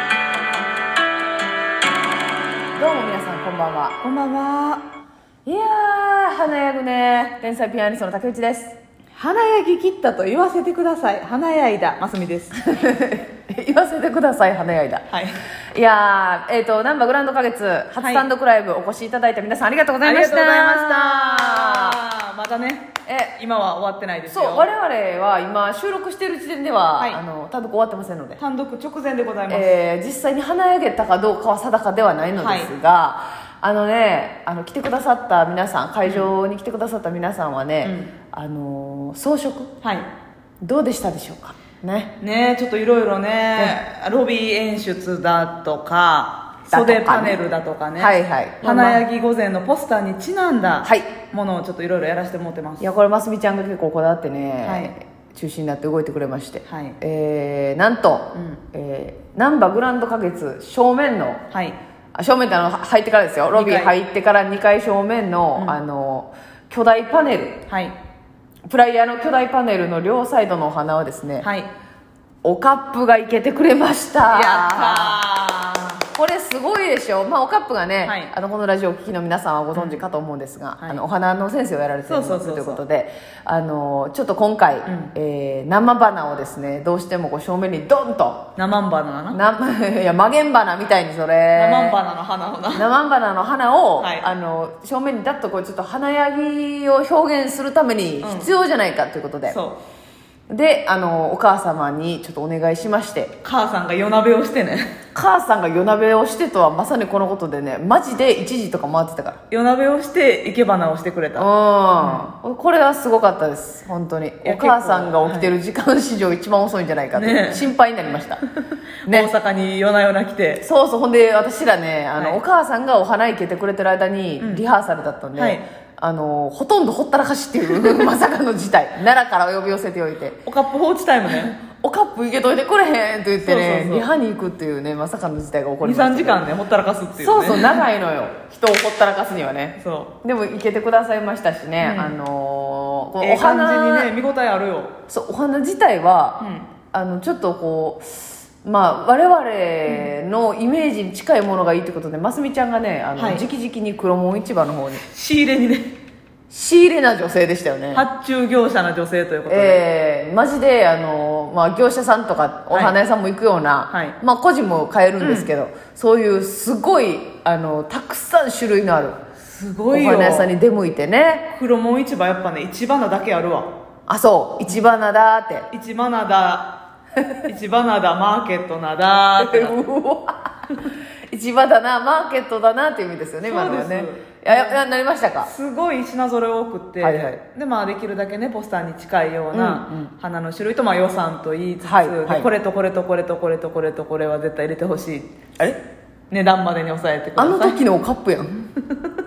どうも皆さん、こんばんは。こんばんは。いやー、華やぐね。天才ピアニストの竹内です。 花やぎ切ったと言わせてください。花やいだ、ますみです。言わせてください、華やいだ。はい。いやー、えっ、と、ナンバーグランド花月、初はい単独ライブ、お越しいただいた皆さんありがとうございました。まだね、え今は終わってないですそうよ。我々は今収録している時点では、はいあの単独終わってませんので、単独直前でございます。えー実際に花上げたかどうかは定かではないのですが、あのねあの来てくださった皆さん会場に来てくださった皆さんはね、うんあのー装飾はい。どうでしたでしょうかねねちょっといろいろね、ロビー演出だとか、だとかね袖パネルだとかね。はいはい花やぎ午前のポスターにちなんだ、はいものをちょっといろいろやらせてもらってます。いやこれますみちゃんが結構こだわってね、はい中心になって動いてくれまして、はいえーなんと、うんえー、なんばグランド花月正面のはい。あ正面ってあのは入ってからですよロビー二階入ってから2階正面の,、あの巨大パネルはい。プライヤーの巨大パネルの両サイドのお花はですね、はい。やおカップがいけてくれましたったー。これすごいでしょ、まあ、おカップがね、はいあのこのラジオをお聞きの皆さんはご存知かと思うんですが、うんはいあのお花の先生をやられているそうそうそうそうということであのちょっと今回、んえー生花をですねどうしてもこう正面にドンと生んばなな。生 いや曲げん花みたいにそれ生んばなの花をな。生花の花を、はいあの正面にだっとこうちょっと花やぎを表現するためにうん必要じゃないかということで、そう。であのお母様にちょっとお願いしまして母さんが夜鍋をしてね母さんが夜鍋をしてとはまさにこのことでねマジで1時とか回ってたか夜鍋をして生け花をしてくれたらうん、これはすごかったです本当にやお母さんが起きてる時間史上一番遅いんじゃないかって、ねえ心配になりま した大ね阪に夜な夜な来てそうそうほんで私らねあの、はいお母さんがお花いけてくれてる間にリハーサルだったんで、はいあのほとんどほったらかしっていう まさかの事態奈良から呼び寄せておいておカップ放置タイムねおカップいけといてくれへんと言ってねそうそうそうリハに行くっていうねまさかの事態が起こりました23時間ねほったらかすっていうねそうそう長いのよ人をほったらかすにはねそでも行けてくださいましたしね、うんあのーこううええお花感じにね見応えあるよそうお花自体は、うんあのちょっとこうまあ我々のイメージに近いものがいいってことでますみちゃんがねあの、はい直々に黒門市場の方に仕入れにね仕入れな女性でしたよね発注業者の女性ということで、えーマジであの、まあ、業者さんとかお花屋さんも行くような、はいはいまあ、個人も買えるんですけど、そういうすごいあのたくさん種類のあるすおごい花よ屋さんに出向いてね黒門市場やっぱね市場なだけあるわあそう市場なだーって市場 なだ市場なだマーケットなだって なうわ市場だなマーケットだなっていう意味ですよね今のはねそうですいやいやなりましたかすごい品揃え多くって、はいはいでまあ、できるだけねポスターに近いよううんうんな花の種類と、まあ、予算と言いつつ、はいではいこれとこれとこれとこれとこれとこれは絶対入れてほしいあれ値段までに抑えてくだあさいの時のカップや ん